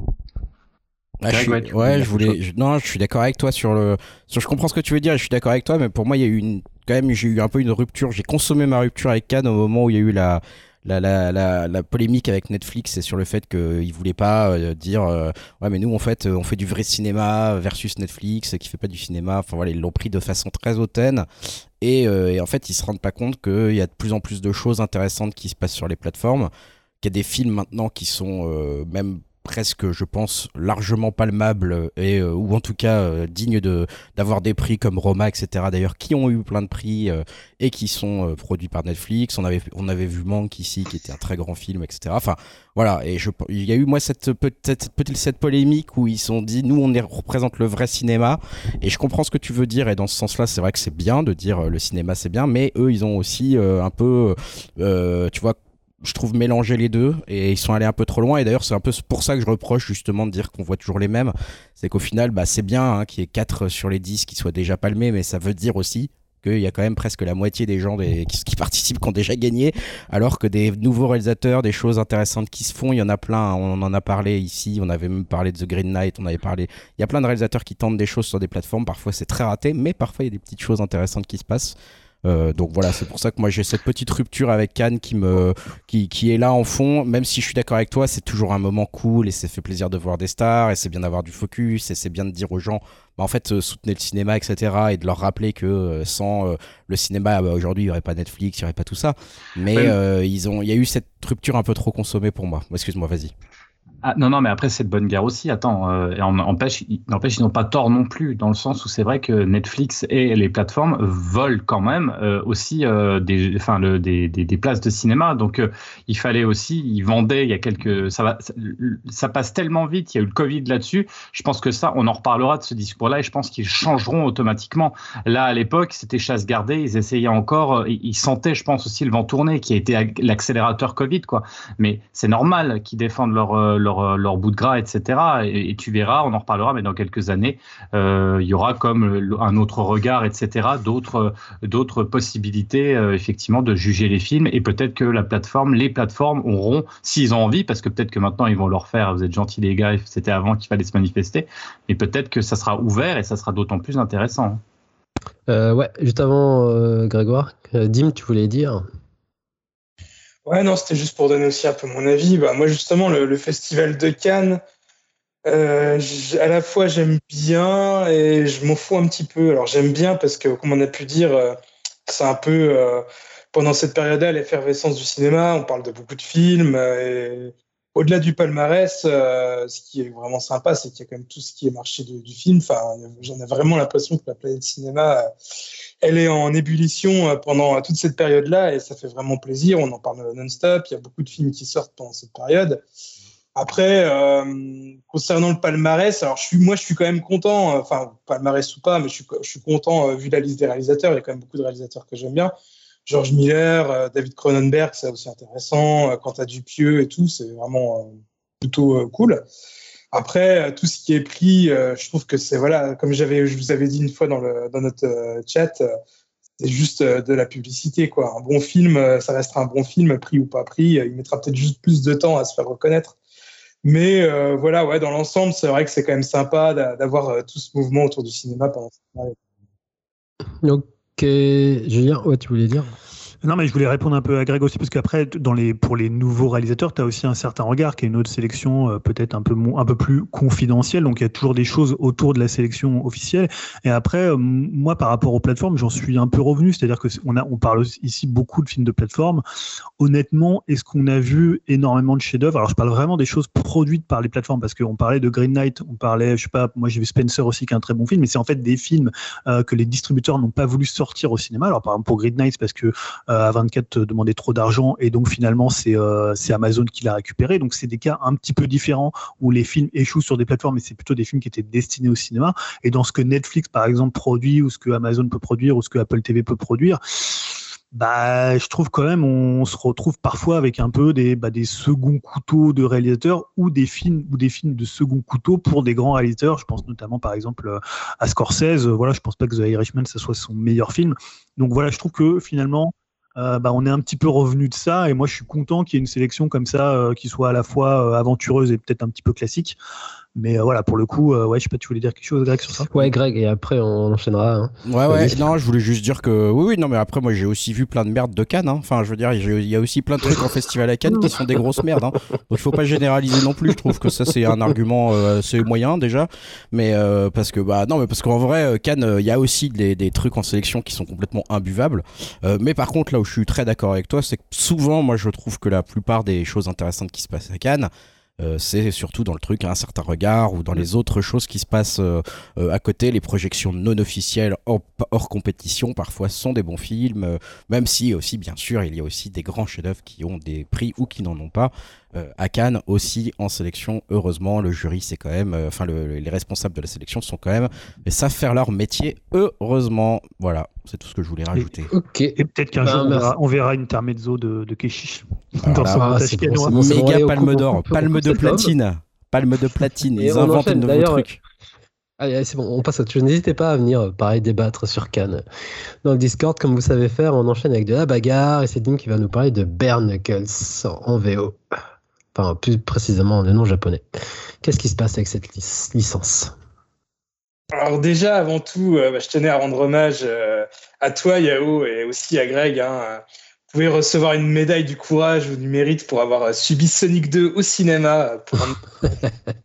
Ah, je suis, ouais, je voulais. non, je suis d'accord avec toi sur le. Sur, je comprends ce que tu veux dire. Et je suis d'accord avec toi, mais pour moi, il y a eu une. Quand même, j'ai eu un peu une rupture. J'ai consommé ma rupture avec Cannes au moment où il y a eu la. La, la, la, la polémique avec Netflix et sur le fait qu'ils voulaient pas euh, dire euh, ouais mais nous en fait on fait du vrai cinéma versus Netflix qui fait pas du cinéma enfin voilà ils l'ont pris de façon très hautaine et, euh, et en fait ils se rendent pas compte qu'il y a de plus en plus de choses intéressantes qui se passent sur les plateformes qu'il y a des films maintenant qui sont même presque, je pense, largement palmable et euh, ou en tout cas euh, digne de d'avoir des prix comme Roma, etc. D'ailleurs, qui ont eu plein de prix euh, et qui sont produits par Netflix. On avait on avait vu Manque ici, qui était un très grand film, etc. Enfin, voilà. Et je, il y a eu moi cette petite cette, cette polémique où ils sont dit, nous on représente le vrai cinéma. Et je comprends ce que tu veux dire. Et dans ce sens-là, c'est vrai que c'est bien de dire le cinéma c'est bien, mais eux ils ont aussi un peu, tu vois je trouve mélanger les deux et ils sont allés un peu trop loin. Et d'ailleurs c'est un peu pour ça que je reproche justement de dire qu'on voit toujours les mêmes. C'est qu'au final bah, c'est bien hein, qu'il y ait 4 sur les 10 qui soient déjà palmés mais ça veut dire aussi qu'il y a quand même presque la moitié des gens des, qui, participent qui ont déjà gagné. Alors que des nouveaux réalisateurs des choses intéressantes qui se font il y en a plein. On en a parlé ici. On avait même parlé de The Green Knight. On avait parlé il y a plein de réalisateurs qui tentent des choses sur des plateformes. Parfois c'est très raté mais parfois il y a des petites choses intéressantes qui se passent euh, donc voilà, c'est pour ça que moi j'ai cette petite rupture avec Cannes qui me qui, qui est là en fond. Même si je suis d'accord avec toi, c'est toujours un moment cool et c'est fait plaisir de voir des stars et c'est bien d'avoir du focus et c'est bien de dire aux gens, bah, en fait, euh, soutenez le cinéma, etc. Et de leur rappeler que euh, sans le cinéma, bah, aujourd'hui il n'y aurait pas Netflix, il n'y aurait pas tout ça. Mais ils ont, il y a eu cette rupture un peu trop consommée pour moi. Excuse-moi, vas-y. Ah, non, non, mais après, c'est de bonne guerre aussi. Attends, euh, n'empêche, ils n'ont pas tort non plus, dans le sens où c'est vrai que Netflix et les plateformes volent quand même euh, aussi euh, des, enfin, le, des, des, des, places de cinéma. Donc, euh, il fallait aussi, ils vendaient il y a quelques. Ça, va, ça, passe tellement vite, il y a eu le Covid là-dessus. Je pense que ça, on en reparlera de ce discours-là et je pense qu'ils changeront automatiquement. Là, à l'époque, c'était chasse gardée, ils essayaient encore, ils sentaient, je pense, aussi le vent tourner, qui a été l'accélérateur Covid, quoi. Mais c'est normal qu'ils défendent leur, leur leur, leur bout de gras, etc. Et, tu verras, on en reparlera, mais dans quelques années, il y aura comme un autre regard, etc. D'autres d'autres possibilités, effectivement, de juger les films. Et peut-être que la plateforme, les plateformes auront, s'ils ont envie, parce que peut-être que maintenant ils vont leur faire, vous êtes gentils les gars, c'était avant qu'il fallait se manifester, mais peut-être que ça sera ouvert et ça sera d'autant plus intéressant. Euh, ouais, juste avant, euh, Grégoire, euh, Dim, tu voulais dire? Ouais, non, c'était juste pour donner aussi un peu mon avis. Bah, moi, justement, le, festival de Cannes, à la fois j'aime bien et je m'en fous un petit peu. Alors, j'aime bien parce que, comme on a pu dire, c'est un peu pendant cette période-là l'effervescence du cinéma. On parle de beaucoup de films. Et au-delà du palmarès, euh, ce qui est vraiment sympa, c'est qu'il y a quand même tout ce qui est marché du film. Enfin, j'en ai vraiment l'impression que la planète cinéma, euh, elle est en ébullition euh, pendant toute cette période-là et ça fait vraiment plaisir. On en parle non-stop. Il y a beaucoup de films qui sortent pendant cette période. Après, concernant le palmarès, alors moi, je suis quand même content. Enfin, palmarès ou pas, mais je suis content vu la liste des réalisateurs. Il y a quand même beaucoup de réalisateurs que j'aime bien. George Miller, euh, David Cronenberg, c'est aussi intéressant. Euh, Quentin Dupieux et tout, c'est vraiment euh, plutôt cool. Après, tout ce qui est pris, je trouve que c'est voilà, comme j'avais, je vous avais dit une fois dans, le, dans notre chat, c'est juste de la publicité quoi. Un bon film, ça restera un bon film, pris ou pas pris. Il mettra peut-être juste plus de temps à se faire reconnaître. Mais voilà, ouais, dans l'ensemble, c'est vrai que c'est quand même sympa d'avoir tout ce mouvement autour du cinéma pendant cette période. Ok, Julien, ouais, tu voulais dire non, mais je voulais répondre un peu à Greg aussi, parce qu'après, pour les nouveaux réalisateurs, tu as aussi un certain regard, qui est une autre sélection euh, peut-être un peu, un peu plus confidentielle. Donc, il y a toujours des choses autour de la sélection officielle. Et après, euh, moi, par rapport aux plateformes, j'en suis un peu revenu. C'est-à-dire que on, a, on parle ici beaucoup de films de plateforme. Honnêtement, est-ce qu'on a vu énormément de chefs-d'œuvre? Alors, je parle vraiment des choses produites par les plateformes, parce qu'on parlait de Green Knight, on parlait, je sais pas, moi j'ai vu Spencer aussi, qui est un très bon film, mais c'est en fait des films euh, que les distributeurs n'ont pas voulu sortir au cinéma. Alors, par exemple, pour Green Knight, parce que à 24 demandait trop d'argent et donc finalement euh, c'est Amazon qui l'a récupéré. Donc c'est des cas un petit peu différents où les films échouent sur des plateformes, mais c'est plutôt des films qui étaient destinés au cinéma. Et dans ce que Netflix par exemple produit ou ce que Amazon peut produire ou ce que Apple TV peut produire, bah, je trouve quand même on se retrouve parfois avec un peu des, bah, des seconds couteaux de réalisateurs ou des films ou des films de second couteau pour des grands réalisateurs. Je pense notamment par exemple à Scorsese. Voilà, je pense pas que The Irishman ça soit son meilleur film. Donc voilà, je trouve que finalement euh, bah, on est un petit peu revenu de ça et moi je suis content qu'il y ait une sélection comme ça euh, qui soit à la fois euh, aventureuse et peut-être un petit peu classique mais euh, voilà, pour le coup, euh, ouais, je sais pas, tu voulais dire quelque chose, Greg, sur ça? Ouais, Greg, et après on enchaînera. Hein. Ouais, ouais, non, je voulais juste dire que oui, oui, non, mais après, moi j'ai aussi vu plein de merdes de Cannes. Hein. Enfin, je veux dire, il y a aussi plein de trucs en festival à Cannes qui sont des grosses merdes. Hein. Donc il faut pas généraliser non plus. Je trouve que ça c'est un argument euh, assez moyen déjà, mais parce que bah non, mais parce qu'en vrai, Cannes, il y a aussi des, des, trucs en sélection qui sont complètement imbuvables. mais par contre, là où je suis très d'accord avec toi, c'est que souvent, moi je trouve que la plupart des choses intéressantes qui se passent à Cannes, euh, c'est surtout dans le truc un certain regard ou dans les autres choses qui se passent euh, euh, à côté. Les projections non officielles hors, compétition parfois sont des bons films, même si aussi bien sûr il y a aussi des grands chefs-d'œuvre qui ont des prix ou qui n'en ont pas. à Cannes aussi en sélection, heureusement le jury c'est quand même, enfin les responsables de la sélection sont quand même, mais savent faire leur métier heureusement. Voilà, c'est tout ce que je voulais rajouter. Et, ok. Et peut-être qu'un jour bah, on verra, une intermezzo de, de Keshish dans son montage Méga palme d'or, palme de platine. Palme de platine. Ils inventent de nouveaux trucs. Allez, c'est bon, on passe à autre chose. N'hésitez pas à venir, euh, pareil, débattre sur Cannes. Dans le Discord, comme vous savez faire, on enchaîne avec de la bagarre et c'est Dim qui va nous parler de Bare Knuckles en VO. Enfin, plus précisément, le nom japonais. Qu'est-ce qui se passe avec cette licence? Alors déjà, avant tout, euh, bah, je tenais à rendre hommage euh, à toi, Yao, et aussi à Greg. Hein, pouvez recevoir une médaille du courage ou du mérite pour avoir euh, subi Sonic 2 au cinéma.